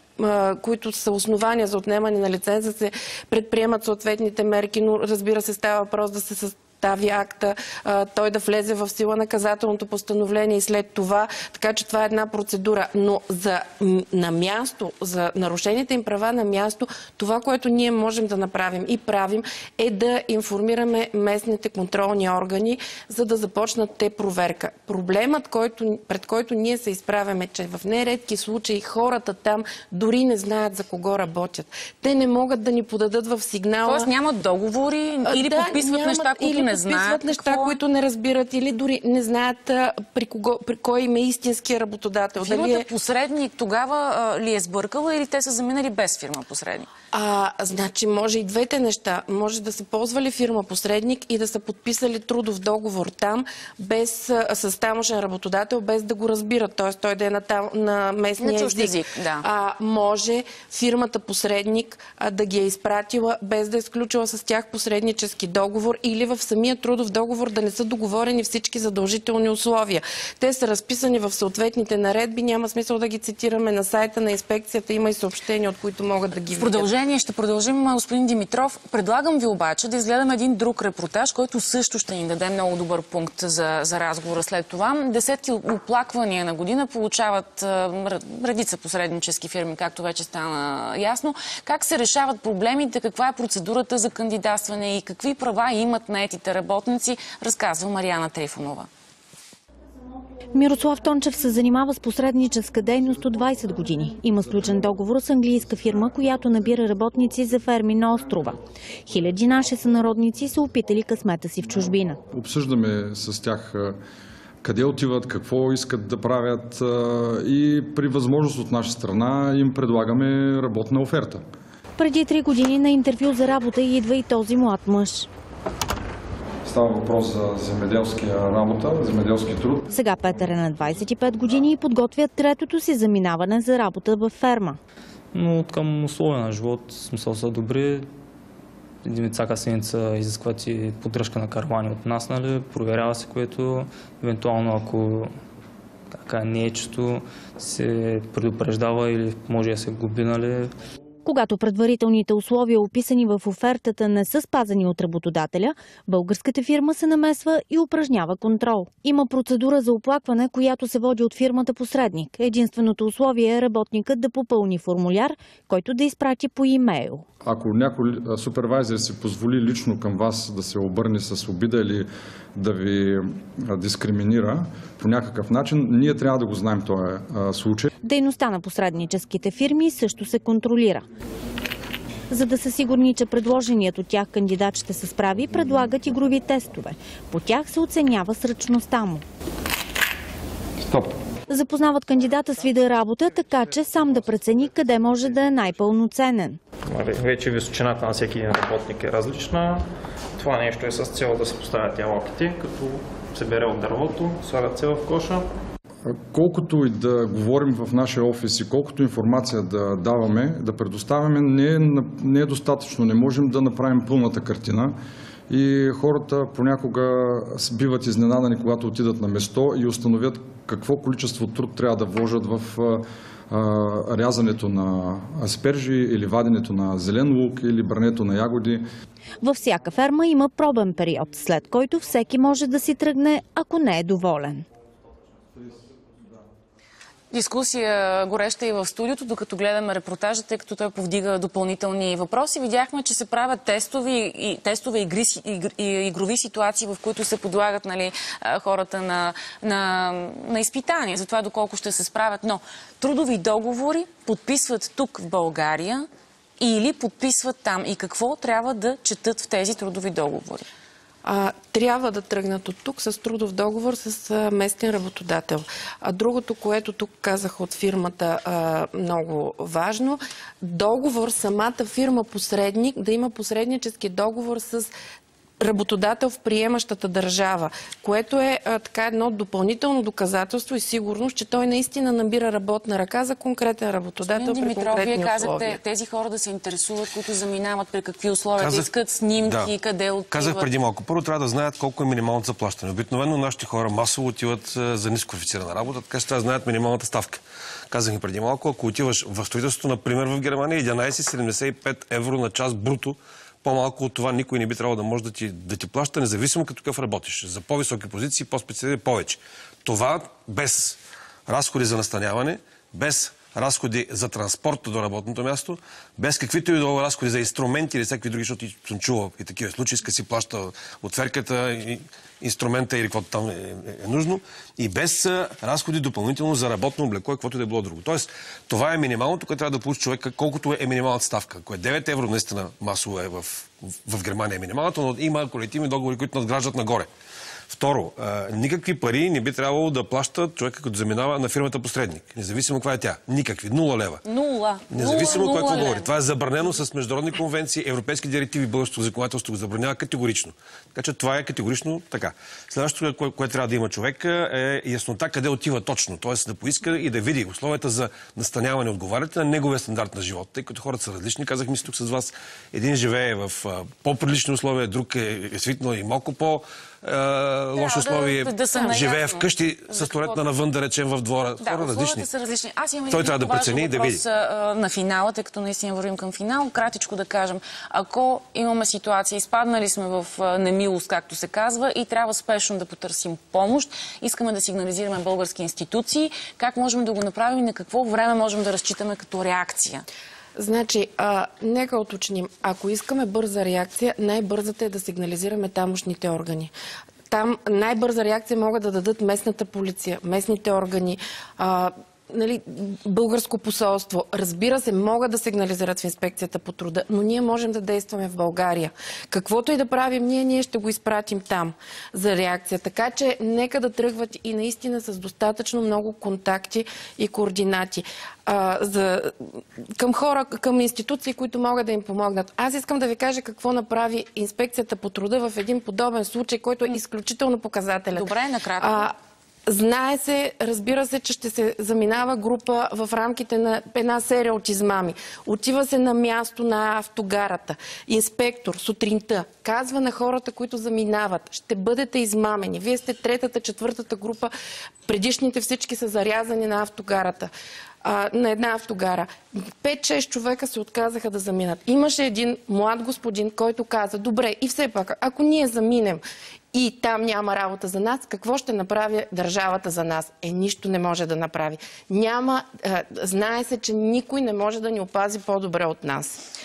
които са основания за отнемане на лиценза, се предприемат съответните мерки, но разбира се става въпрос да се състави акта, той да влезе в сила наказателното постановление и след това, така че това е една процедура. Но за, на място, за нарушените им права на място, това, което ние можем да направим и правим, е да информираме местните контролни органи, за да започнат те проверка. Проблемът, който, пред който ние се изправяме, че в нередки случаи хората там дори не знаят за кого работят. Те не могат да ни подадат в сигнала. Тоест нямат договори или да, подписват нямат- неща, които или не знаят. неща, какво е. които не разбират, или дори не знаят а, при, кого, при кой им е истинския работодател. Дали Фирмата е... посредник тогава а, ли е сбъркала или те са заминали без фирма посредник? А, значи може и двете неща. Може да са ползвали фирма посредник и да са подписали трудов договор там без, а, с тамошен работодател, без да го разбират. Т.е. той да е на, там, на местния На чужд език, да. А, може фирмата посредник а, да ги е изпратила без да е сключила с тях посреднически договор или в самия трудов договор да не са договорени всички задължителни условия. Те са разписани в съответните наредби, няма смисъл да ги цитираме на сайта на инспекцията, има и съобщения, от които могат да ги В видят. продължение ще продължим, господин Димитров. Предлагам ви обаче да изгледаме един друг репортаж, който също ще ни даде много добър пункт за, за разговора след това. Десетки оплаквания на година получават редица посреднически фирми, както вече стана ясно. Как се решават проблемите, каква е процедурата за кандидатстване и какви права имат наетите работници, разказва Марияна Трифонова. Мирослав Тончев се занимава с посредническа дейност от 20 години. Има сключен договор с английска фирма, която набира работници за ферми на острова. Хиляди наши сънародници са опитали късмета си в чужбина. Обсъждаме с тях къде отиват, какво искат да правят и при възможност от наша страна им предлагаме работна оферта. Преди три години на интервю за работа идва и този млад мъж. Става въпрос за земеделска работа, земеделски труд. Сега Петър е на 25 години и подготвя третото си заминаване за работа във ферма. но към условия на живот, в смисъл са добри. Един всяка седмица изискват и поддръжка на каравани от нас, нали? проверява се, което евентуално ако така не е чисто, се предупреждава или може да се губи, нали? Когато предварителните условия, описани в офертата, не са спазани от работодателя, българската фирма се намесва и упражнява контрол. Има процедура за оплакване, която се води от фирмата посредник. Единственото условие е работникът да попълни формуляр, който да изпрати по имейл. Ако някой супервайзер си позволи лично към вас да се обърне с обида или да ви дискриминира по някакъв начин, ние трябва да го знаем този случай. Дейността на посредническите фирми също се контролира. За да са сигурни, че предложеният от тях кандидат ще се справи, предлагат игрови тестове. По тях се оценява сръчността му. Стоп! Запознават кандидата с вида работа, така че сам да прецени къде може да е най-пълноценен. Вече височината на всеки един работник е различна. Това нещо е с цел да се поставят ялоките, като се бере от дървото, слагат се в коша. Колкото и да говорим в нашия офис и колкото информация да даваме, да предоставяме, не е, не е достатъчно. Не можем да направим пълната картина. И хората понякога биват изненадани, когато отидат на место и установят какво количество труд трябва да вложат в рязането на аспержи или ваденето на зелен лук или брането на ягоди. Във всяка ферма има пробен период, след който всеки може да си тръгне, ако не е доволен. Дискусия гореща и в студиото, докато гледаме репортажа, тъй като той повдига допълнителни въпроси. Видяхме, че се правят тестови, и, тестове игри, и, игрови ситуации, в които се подлагат нали, хората на, на, на изпитания за това доколко ще се справят. Но трудови договори подписват тук в България или подписват там. И какво трябва да четат в тези трудови договори? А, трябва да тръгнат от тук с трудов договор с а, местен работодател. А другото, което тук казах от фирмата, а, много важно, договор, самата фирма посредник, да има посреднически договор с работодател в приемащата държава, което е а, така едно допълнително доказателство и сигурност, че той наистина набира работна ръка за конкретен работодател Господин при Димитров, конкретни вие казахте условия. тези хора да се интересуват, които заминават при какви условия, Казах- да искат снимки, Да. къде отиват. Казах преди малко. Първо трябва да знаят колко е минималното заплащане. Обикновено нашите хора масово отиват за ниско квалифицирана работа, така че трябва да знаят минималната ставка. Казах и преди малко, ако отиваш в строителството, например в Германия, 11,75 евро на час бруто, по-малко от това никой не би трябвало да може да ти, да ти плаща, независимо като какъв работиш. За по-високи позиции, по-специални повече. Това без разходи за настаняване, без разходи за транспорт до работното място, без каквито и било разходи за инструменти или всякакви други, защото съм чувал и такива случаи, иска си плаща отверката, инструмента или каквото там е, е, е нужно, и без разходи допълнително за работно облекло и каквото да е било друго. Тоест, това е минималното, което трябва да получи човека, колкото е минималната ставка. Ако е 9 евро, наистина масово е в, в, Германия е минималната, но има колективни договори, които надграждат нагоре. Второ, никакви пари не би трябвало да плаща човека, като заминава на фирмата посредник. Независимо каква е тя. Никакви. Нула лева. Нула. Независимо Нула, кой какво говори. Това е забранено с международни конвенции, европейски директиви, българското законодателство го забранява категорично. Така че това е категорично така. Следващото, кое, което трябва да има човек е яснота къде отива точно. Тоест да поиска и да види условията за настаняване отговарят на неговия стандарт на живот. Тъй като хората са различни, казах мисля тук с вас. Един живее в по-прилични условия, друг е, е свитно и малко по- е, лоши да- условия, да са живее вкъщи с туалетна навън, да речем, в двора. Да, Хора различни. са различни. Аз имам Той трябва да прецени и да види. на финала, тъй като наистина вървим към финал. Кратичко да кажем, ако имаме ситуация, изпаднали сме в немилост, както се казва, и трябва спешно да потърсим помощ, искаме да сигнализираме български институции, как можем да го направим и на какво време можем да разчитаме като реакция? Значи, а, нека уточним. Ако искаме бърза реакция, най-бързата е да сигнализираме тамошните органи. Там най-бърза реакция могат да дадат местната полиция, местните органи, а, нали, българско посолство. Разбира се, могат да сигнализират в инспекцията по труда, но ние можем да действаме в България. Каквото и да правим ние, ние ще го изпратим там за реакция. Така че нека да тръгват и наистина с достатъчно много контакти и координати. А, за, към хора, към институции, които могат да им помогнат. Аз искам да ви кажа какво направи инспекцията по труда в един подобен случай, който е изключително показателен. Добре, накратко. А, Знае се, разбира се, че ще се заминава група в рамките на една серия от измами. Отива се на място на автогарата. Инспектор сутринта казва на хората, които заминават, ще бъдете измамени. Вие сте третата, четвъртата група. Предишните всички са зарязани на автогарата на една автогара. 5-6 човека се отказаха да заминат. Имаше един млад господин, който каза, добре, и все пак, ако ние заминем и там няма работа за нас, какво ще направи държавата за нас? Е, нищо не може да направи. Няма, а, знае се, че никой не може да ни опази по-добре от нас.